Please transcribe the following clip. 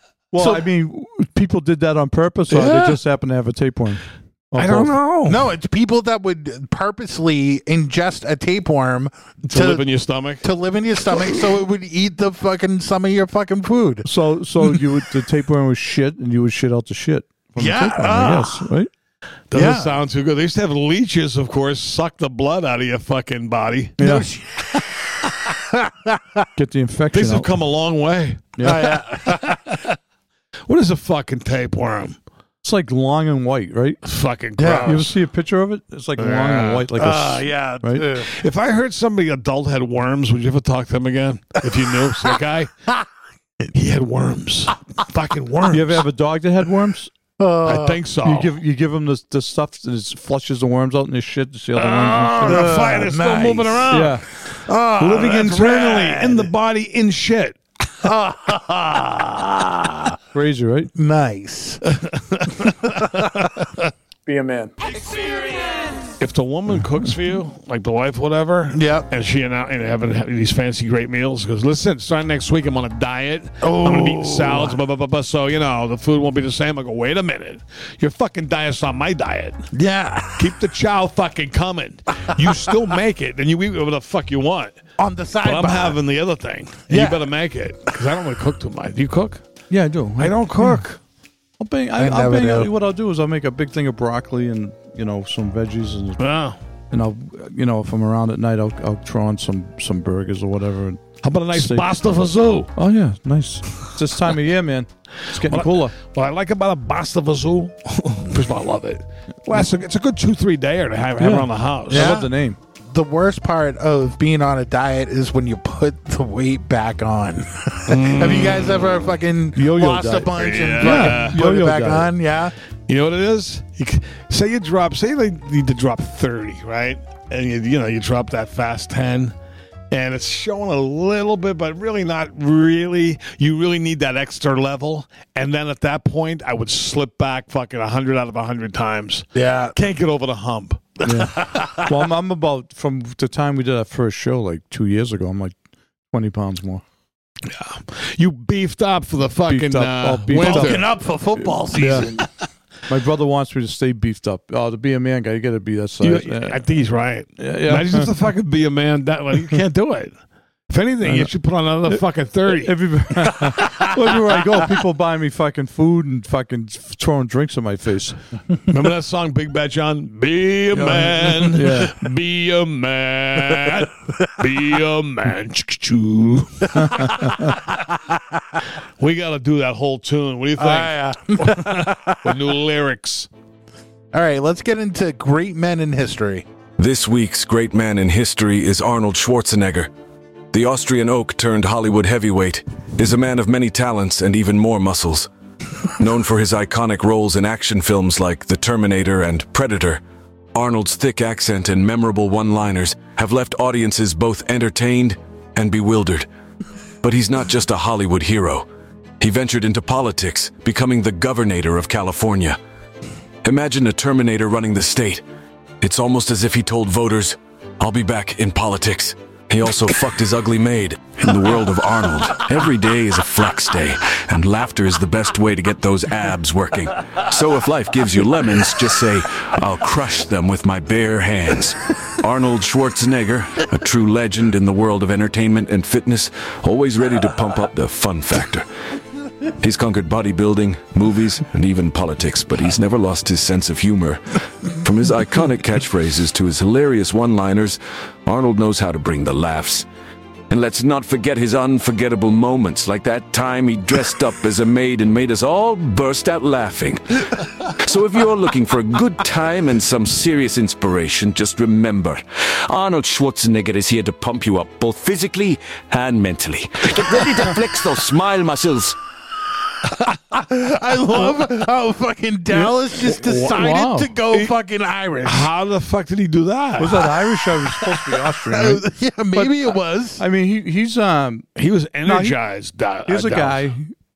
Well, I mean, people did that on purpose, or Yeah. they just happened to have a tapeworm. I don't know. No, it's people that would purposely ingest a tapeworm to, To, live in your stomach. to live in your stomach so it would eat the fucking some of your fucking food. So, so you would the tapeworm was shit, and you would shit out the shit. from the Yeah. uh, tapeworm, I guess, right? Doesn't Yeah. sound too good. They used to have leeches, of course, suck the blood out of your fucking body. Yeah. Get the infection. Things have out. come a long way. Yeah. What is a fucking tapeworm? It's like long and white, right? Fucking Yeah. gross. You ever see a picture of it? It's like long and white, like a Uh, s- yeah. right? uh, If I heard somebody adult had worms, would you ever talk to them again? If you knew so the guy, he had worms, fucking worms. You ever have a dog that had worms? I think so. You give you give them the the stuff that is, flushes the worms out and his shit to see all the Oh, worms. the fire is still nice. moving around. And shit. oh, Living that's internally rad. in the body in shit. Yeah, crazy, right? nice. Be a man. If the woman cooks for you, like the wife, whatever, Yep. and she and I and having having these fancy great meals, goes, listen, starting next week, I'm on a diet. Oh. I'm gonna be eating salads, blah blah blah blah. So you know the food won't be the same. I go, wait a minute, your fucking diet's not my diet. Yeah. Keep the chow fucking coming. You still make it, then you eat whatever the fuck you want. On the But sidebar. I'm having the other thing. Yeah. You better make it because I don't want to cook too much. Do you cook? Yeah, I do. I don't cook. I'll bang. I I, I'll never bang out, do. what I'll do is I'll make a big thing of broccoli and you know some veggies and Wow. and I'll you know if I'm around at night I'll I'll throw on some some burgers or whatever. And, How about a nice Steak. pasta fazoo? oh yeah, nice. it's this time of year, man. It's getting What I- cooler. What I like about a pasta fazoo, first of all, I love it. Last, it's a good two, three dayer to have, have Yeah. around the house. I Yeah. love the name. The worst part of being on a diet is when you put the weight back on. Have you guys ever fucking Yo-yo lost diet. a bunch and Yeah. fucking put Yo-yo it back diet. on? Yeah. You know what it is? You, c- say you drop, say they need to drop 30, right? And you, you know, you drop that fast 10, and it's showing a little bit, but really not really. You really need that extra level. And then at that point, I would slip back fucking 100 out of 100 times. Yeah. Can't get over the hump. well, I'm, I'm about from the time we did our first show like two years ago. I'm like twenty pounds more. You beefed up for the fucking Beefed up, all uh, beefed winter. up. Fucking up for football season. My brother wants me to stay beefed up. Oh, to be a man guy, you got to be that You- size. Yeah. I think he's right. Yeah, Now yeah. you just have to fucking be a man that way. You can't do it. If anything, you should put on another fucking 30. Everybody, well, everywhere I go, people buy me fucking food and fucking throwing drinks in my face. Remember that song, Big Bad John? Be a man. Yeah. Be a man. Be a man. Choo. we got to do that whole tune. What do you think? Ah, yeah. With new lyrics. All right, let's get into great men in history. This week's great man in history is Arnold Schwarzenegger. The Austrian oak turned Hollywood heavyweight is a man of many talents and even more muscles. Known for his iconic roles in action films like The Terminator and Predator, Arnold's thick accent and memorable one liners have left audiences both entertained and bewildered. But he's not just a Hollywood hero. He ventured into politics, becoming the governator of California. Imagine a Terminator running the state. It's almost as if he told voters, I'll be back in politics. He also fucked his ugly maid. In the world of Arnold, every day is a flex day, and laughter is the best way to get those abs working. So if life gives you lemons, just say, I'll crush them with my bare hands. Arnold Schwarzenegger, a true legend in the world of entertainment and fitness, always ready to pump up the fun factor. He's conquered bodybuilding, movies, and even politics, but he's never lost his sense of humor. From his iconic catchphrases to his hilarious one liners, Arnold knows how to bring the laughs. And let's not forget his unforgettable moments, like that time he dressed up as a maid and made us all burst out laughing. So if you're looking for a good time and some serious inspiration, just remember Arnold Schwarzenegger is here to pump you up, both physically and mentally. Get ready to flex those smile muscles. I love how fucking Dallas just decided wow. to go fucking Irish. How the fuck did he do that? Was that Irish? I was supposed to be Austrian. right? yeah, maybe it was. I mean, he, he's um, He was he- energized. Da- he's a Dallas. guy,